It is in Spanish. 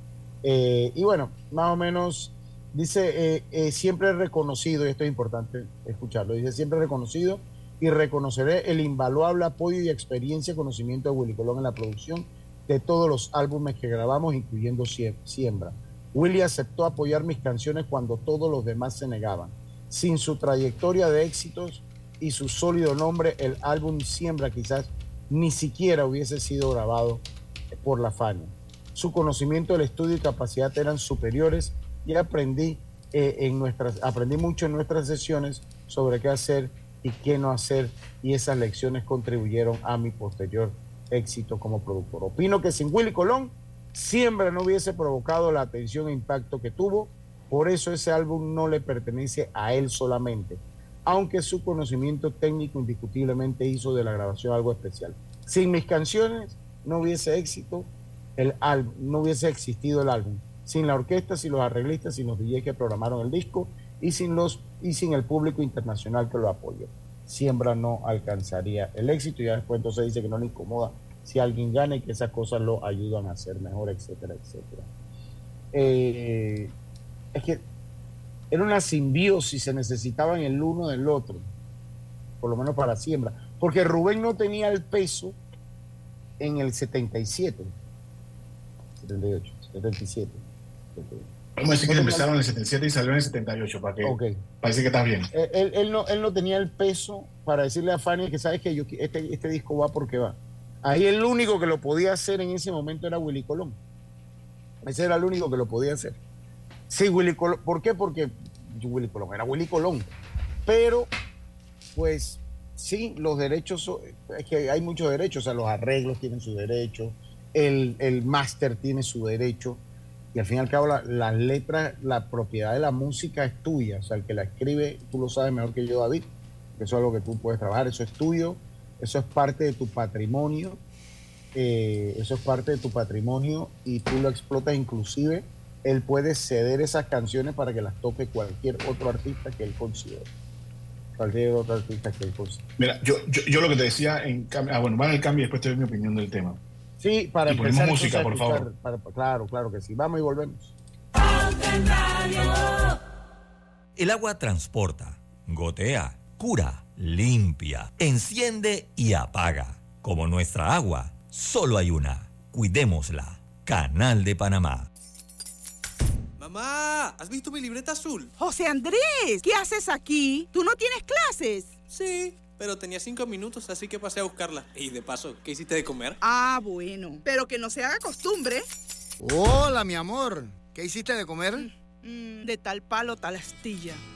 Eh, y bueno, más o menos dice, eh, eh, siempre reconocido, y esto es importante escucharlo, dice, siempre reconocido y reconoceré el invaluable apoyo y experiencia y conocimiento de Willy Colón en la producción de todos los álbumes que grabamos, incluyendo Siembra. Willy aceptó apoyar mis canciones cuando todos los demás se negaban. Sin su trayectoria de éxitos y su sólido nombre, el álbum Siembra quizás ni siquiera hubiese sido grabado por la Fania. Su conocimiento del estudio y capacidad eran superiores y aprendí, eh, en nuestras, aprendí mucho en nuestras sesiones sobre qué hacer y qué no hacer y esas lecciones contribuyeron a mi posterior éxito como productor. Opino que sin Willy Colón siempre no hubiese provocado la atención e impacto que tuvo, por eso ese álbum no le pertenece a él solamente, aunque su conocimiento técnico indiscutiblemente hizo de la grabación algo especial. Sin mis canciones no hubiese éxito el álbum, no hubiese existido el álbum. Sin la orquesta, sin los arreglistas, sin los DJs que programaron el disco y sin, los, y sin el público internacional que lo apoyó. Siembra no alcanzaría el éxito y ya después entonces dice que no le incomoda si alguien gana y que esas cosas lo ayudan a ser mejor, etcétera, etcétera. Eh, es que era una simbiosis, se necesitaban el uno del otro, por lo menos para siembra, porque Rubén no tenía el peso en el 77, 78, 77. Vamos a decir que empezaron en el 77 y salió en el 78, para que parece que está bien. Él, no, él no tenía el peso para decirle a Fanny que sabes que yo, este, este disco va porque va. Ahí el único que lo podía hacer en ese momento era Willy Colón. Ese era el único que lo podía hacer. Sí, Willy Colón. ¿Por qué? Porque Willy Colón era Willy Colón. Pero, pues, sí, los derechos, es que hay muchos derechos, o sea, los arreglos tienen su derecho, el, el máster tiene su derecho, y al fin y al cabo las la letras, la propiedad de la música es tuya, o sea, el que la escribe, tú lo sabes mejor que yo, David, que eso es algo que tú puedes trabajar, eso es tuyo, eso es parte de tu patrimonio, eh, eso es parte de tu patrimonio y tú lo explotas inclusive, él puede ceder esas canciones para que las toque cualquier otro artista que él considere. Cualquier otro artista que él considere. Mira, yo, yo, lo que te decía, en ah, bueno, va en el cambio y después te doy mi opinión del tema. Sí, para y empezar, música, por favor. claro, claro que sí. Vamos y volvemos. El agua transporta, gotea, cura, limpia, enciende y apaga. Como nuestra agua, solo hay una. Cuidémosla. Canal de Panamá. Mamá, ¿has visto mi libreta azul? José Andrés, ¿qué haces aquí? ¿Tú no tienes clases? Sí, pero tenía cinco minutos, así que pasé a buscarla. Y de paso, ¿qué hiciste de comer? Ah, bueno. Pero que no se haga costumbre. Hola, mi amor. ¿Qué hiciste de comer? Mm, de tal palo, tal astilla.